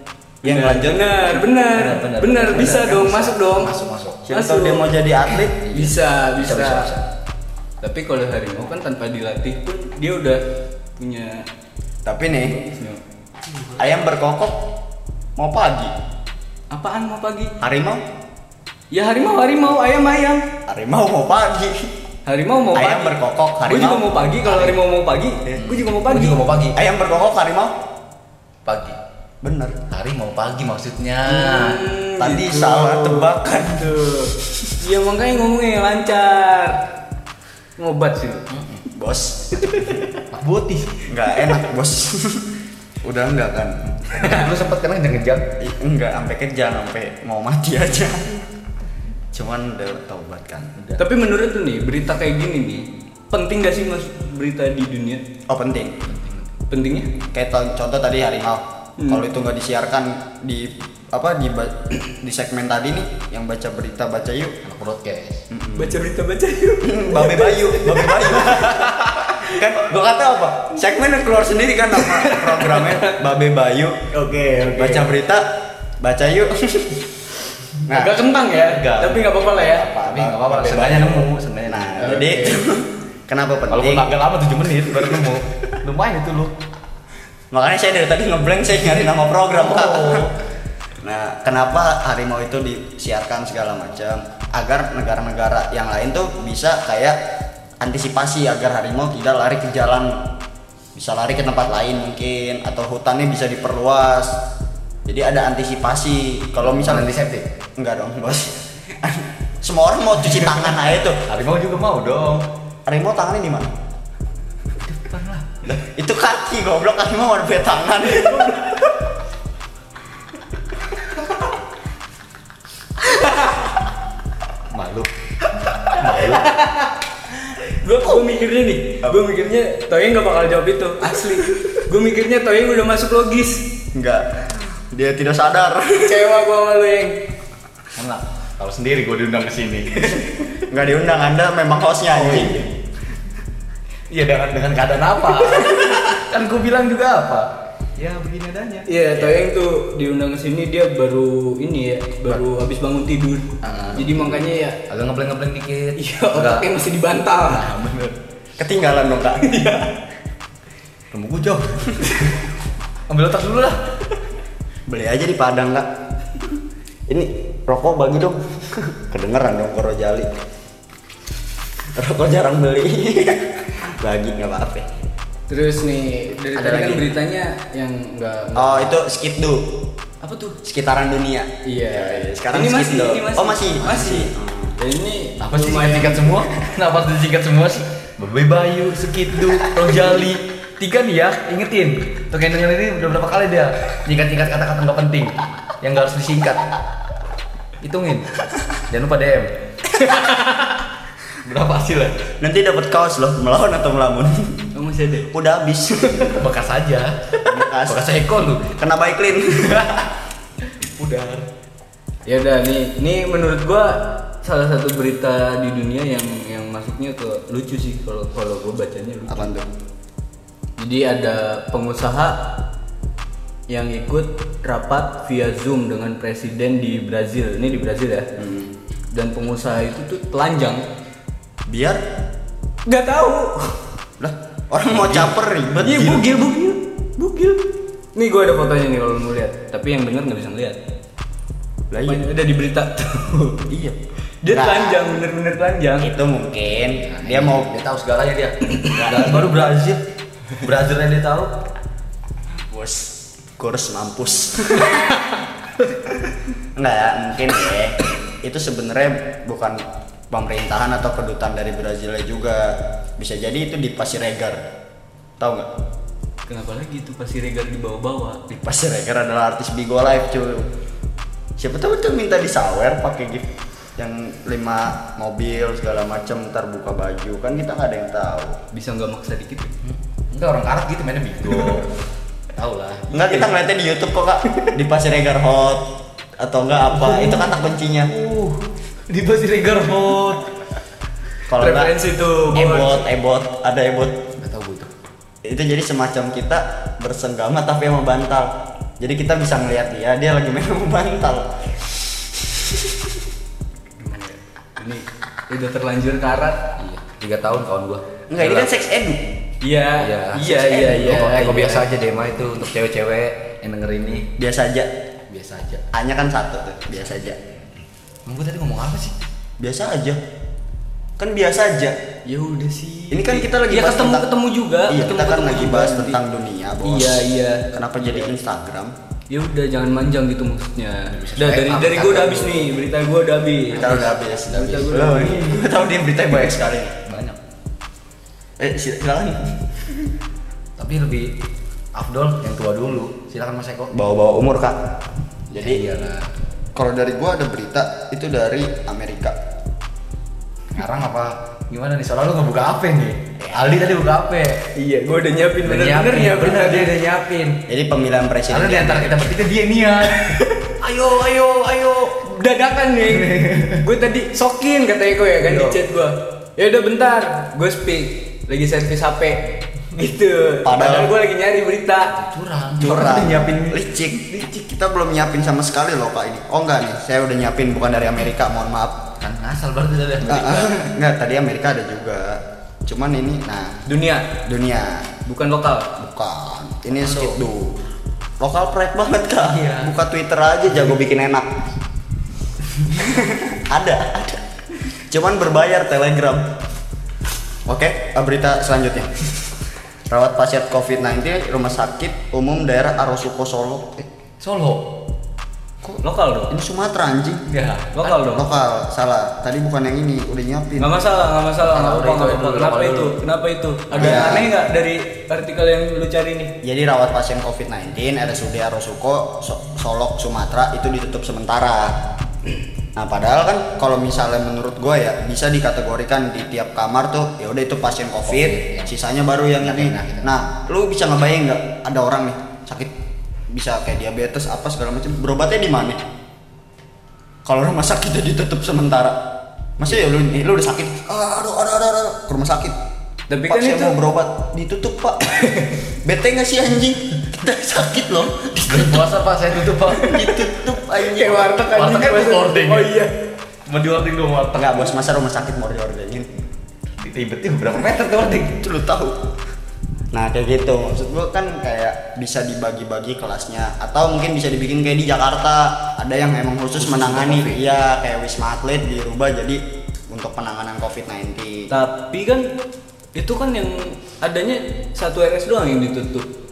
yang Benar, lanjut. Benar, benar. Benar, benar, Benar, benar, bisa benar. dong, masuk dong. Masuk, masuk. Siapa tahu dia mau jadi atlet. bisa bisa, Bisa, bisa, bisa. tapi kalau harimau kan tanpa dilatih pun dia udah punya Tapi nih, ayam berkokok mau pagi. apaan mau pagi Harimau, ya harimau harimau ayam ayam harimau mau pagi. harimau mau Ayam pagi berkokok, gue harimau. juga mau pagi kalau harimau mau pagi Iya. gue juga mau Eh. Gua pagi juga mau pagi. Ayam berkokok harimau. Pagi. Bener. Hari mau pagi maksudnya. Hmm, Tadi gitu. salah tebakan. Tuh. ya makanya ngomongnya lancar ngobat sih lu. Hmm. Bos, Pak Boti. nggak enak bos. Udah enggak kan? Lu sempet kan ngejar-ngejar. Ih, Enggak, sampai kejang, sampai mau mati aja. Cuman udah taubat kan. Udah. tapi menurut lu nih berita kayak gini nih penting gak sih mas berita di dunia Oh penting. pentingnya Kayak to- contoh tadi harimau. Hmm. Kalau itu nggak disiarkan di apa di ba- di segmen tadi nih yang baca berita baca yuk. Anak broadcast. baca berita baca yuk Babe Bayu, Babe Bayu. kan gua kata apa? Segmen yang keluar sendiri kan nama programnya Babe Bayu. Oke, oke. Baca berita, baca yuk. Nah, agak kentang ya, Agak. tapi nggak apa-apa lah ya. Tapi nggak apa-apa, Babe seenggaknya Bayu. nemu, seenggaknya Nah, nemu. jadi kenapa Walaupun penting? agak lama 7 menit baru nemu. Lumayan itu lu. Makanya saya dari tadi ngeblank saya nyari nama program. Kak. Oh. Nah, kenapa harimau itu disiarkan segala macam agar negara-negara yang lain tuh bisa kayak antisipasi agar harimau tidak lari ke jalan bisa lari ke tempat lain mungkin atau hutannya bisa diperluas. Jadi ada antisipasi. Kalau misalnya antiseptik. enggak dong, Bos. Semua orang mau cuci tangan aja tuh. Harimau juga mau dong. Harimau tangannya di mana? Depan lah. Itu kaki goblok harimau mau pakai tangan. Malu. Gue gue mikirnya nih, gue mikirnya Toyeng nggak bakal jawab itu asli. Gue mikirnya Toyeng udah masuk logis. Enggak. Dia tidak sadar. Kecewa gue sama lu yang. Enak. Tahu sendiri gue diundang ke sini. Enggak diundang Anda memang hostnya Oh, anjing. Iya dengan dengan keadaan apa? kan gue bilang juga apa? Ya begini adanya. Iya, Toyeng tuh diundang ke sini dia baru ini ya, baru habis bangun tidur. Ah. Jadi makanya ya, Agak ngebleng ngebleng dikit. iya otaknya masih dibantah. Nah, bener. Ketinggalan dong, Kak. Temu gue Iya. jauh. Ambil otak dulu lah. Beli aja di Padang, Kak. Ini rokok bagi dong. Kedengeran dong koro jali. Rokok jarang beli. bagi nggak apa-apa. Terus nih Ada dari tadi kan lagi? beritanya yang nggak Oh, itu skip do. apa tuh? Sekitaran dunia. Iya. Sekarang ini skip masih, do. ini masih. Oh, masih. Masih. Ya, ini Apa sih singkat semua? Kenapa harus disingkat semua sih? Bebe Bayu, Sekidu, Rojali Tiga nih ya, ingetin Tuh kayak nanya ini udah berapa kali dia Singkat-singkat kata-kata nggak penting Yang nggak harus disingkat Hitungin Jangan lupa DM Berapa hasilnya? Nanti dapat kaos loh, melawan atau melamun. Oh, masih ada. Udah habis. Bekas aja Bekas. Bekas Eko lu Kena bike clean. Udah Ya udah nih, nih menurut gua salah satu berita di dunia yang yang masuknya ke lucu sih kalau kalau gua bacanya lucu. Apaan tuh? Jadi ada pengusaha yang ikut rapat via Zoom dengan presiden di Brazil. Ini di Brazil ya. Hmm. Dan pengusaha itu tuh telanjang. Biar Gak tahu. lah orang mau caper ribet. Iya Gil. bugil bugil bugil. Nih gua ada fotonya nih kalau lu mau lihat. Tapi yang denger nggak bisa ngeliat. Lah iya. Ada di berita tuh. Iya. Dia Nah. telanjang, bener-bener telanjang. Itu mungkin dia mau Iya. Iya. Nah, Dia tahu segalanya dia Nah, Baru Brazil Brazilnya dia tahu bos kurs mampus. Enggak ya, mungkin ya. Itu sebenarnya bukan pemerintahan atau kedutaan dari Brazil juga bisa jadi itu di Pasiregar tahu nggak Kenapa lagi tuh pasti regar dibawa-bawa? di Pasiregar adalah artis Bigo Live cuy siapa tahu tuh minta disawer pakai gift yang lima mobil segala macam ntar buka baju kan kita nggak ada yang tahu Bisa nggak maksa dikit? Enggak orang karat gitu mainnya bigo. Tahu lah. Enggak kita ngeliatnya di YouTube kok kak di Pasiregar Hot atau enggak apa itu kata kuncinya Uh, di pasti regar hot. kalau enggak Referensi tuh, bos. ebot ebot ada ebot Enggak tahu gue tuh. itu jadi semacam kita bersenggama tapi sama bantal jadi kita bisa ngeliat dia dia lagi main sama bantal Ini udah terlanjur karat. Iya, tiga tahun kawan gua. enggak ini kan sex edu Iya, Iya, iya, iya, iya. Kok iya. kok biasa aja deh mah itu untuk cewek-cewek yang denger ini biasa aja biasa aja. hanya kan satu tuh biasa aja Emang gua tadi ngomong apa sih? biasa aja kan biasa aja Ya udah sih. ini kan kita lagi ya, bahas ketemu tentang- ketemu juga. iya ketemu, kita kan ketemu lagi juga bahas nanti. tentang dunia bos Iya, iya. kenapa jadi Instagram Ya udah jangan manjang gitu maksudnya. bisa Udah swipe dari up, dari gue kan. udah habis nih, berita gue udah habis. kita udah habis udah Berita habis gua udah Loh, gue tahu dia berita banyak sekali Banyak. eh sil- silakan Tapi lebih Afdol yang tua dulu. Silakan Mas Eko. bawa-bawa umur kak jadi iyalah. kalau dari gua ada berita itu dari Amerika Sekarang apa? Gimana nih? Soalnya lu nggak buka HP nih. Aldi tadi buka HP. Iya, gue udah nyiapin Udah bener bener ya bener dia udah nyiapin. jadi pemilihan presiden Karena di antara kita bertiga dia niat. Ayo, ayo, ayo. Dadakan nih. gue tadi sokin kata Eko ya kan di Yo. chat gue. Ya udah bentar, gue speak. Lagi servis HP. Gitu. Padahal- Padahal, gue lagi nyari berita. Curang. curang Dia nyiapin licik licik kita belum nyiapin sama sekali loh kak ini oh enggak nih saya udah nyiapin bukan dari Amerika mohon maaf kan ngasal berarti tadi enggak, Amerika. enggak Ah, tadi Amerika ada juga cuman ini nah Dunia, dunia bukan lokal. bukan ini skip dulu lokal pride banget kak Iya. buka Twitter aja jago bikin enak ada ada cuman berbayar Telegram oke eh, berita selanjutnya rawat pasien COVID-19 rumah sakit umum daerah Arosuko Solo eh, Solo. Lokal dong. ini Sumatera anjing Ya. Lokal dong. lokal salah tadi bukan yang ini udah nyiapin Nggak masalah, nggak masalah, nggak Kalau apa-apa, itu, nggak itu apa-apa. dulu, Iya. Kenapa kalau itu? dulu. Kenapa itu? Ada yang Ya. aneh nggak dari artikel yang lu cari nih? Jadi rawat pasien COVID-19 RSUD Arosuko So- Solok Sumatera itu ditutup sementara. Nah padahal kan kalau misalnya menurut gue ya bisa dikategorikan di tiap kamar tuh ya udah itu pasien COVID, Covid, ya. sisanya baru yang ini. enak, enak. Nah lu bisa ngebayang nggak ada orang nih sakit bisa kayak diabetes apa segala macam berobatnya di mana? Kalau rumah sakit udah ditutup sementara, masih ya lu, lu udah sakit, "Ah, aduh aduh aduh, aduh, ke rumah sakit. Tapi Pak, kan saya itu- mau berobat ditutup pak. Bete nggak sih anjing? Kita sakit loh. Belum puasa pak, saya tutup pak. ditutup anjing. Kayak warteg anjing. anjing. Warteg recording. Oh iya. Mau diording dong warteg. Enggak bos masa rumah sakit mau diordengin. Ribetnya berapa meter tuh ording? Itu lu tahu. Nah kayak gitu maksud gua kan kayak bisa dibagi-bagi kelasnya atau mungkin bisa dibikin kayak di Jakarta ada yang emang khusus, Khusus menangani untuk COVID. iya kayak wisma atlet dirubah jadi untuk penanganan COVID-19. Tapi kan itu kan yang adanya satu RS doang yang ditutup.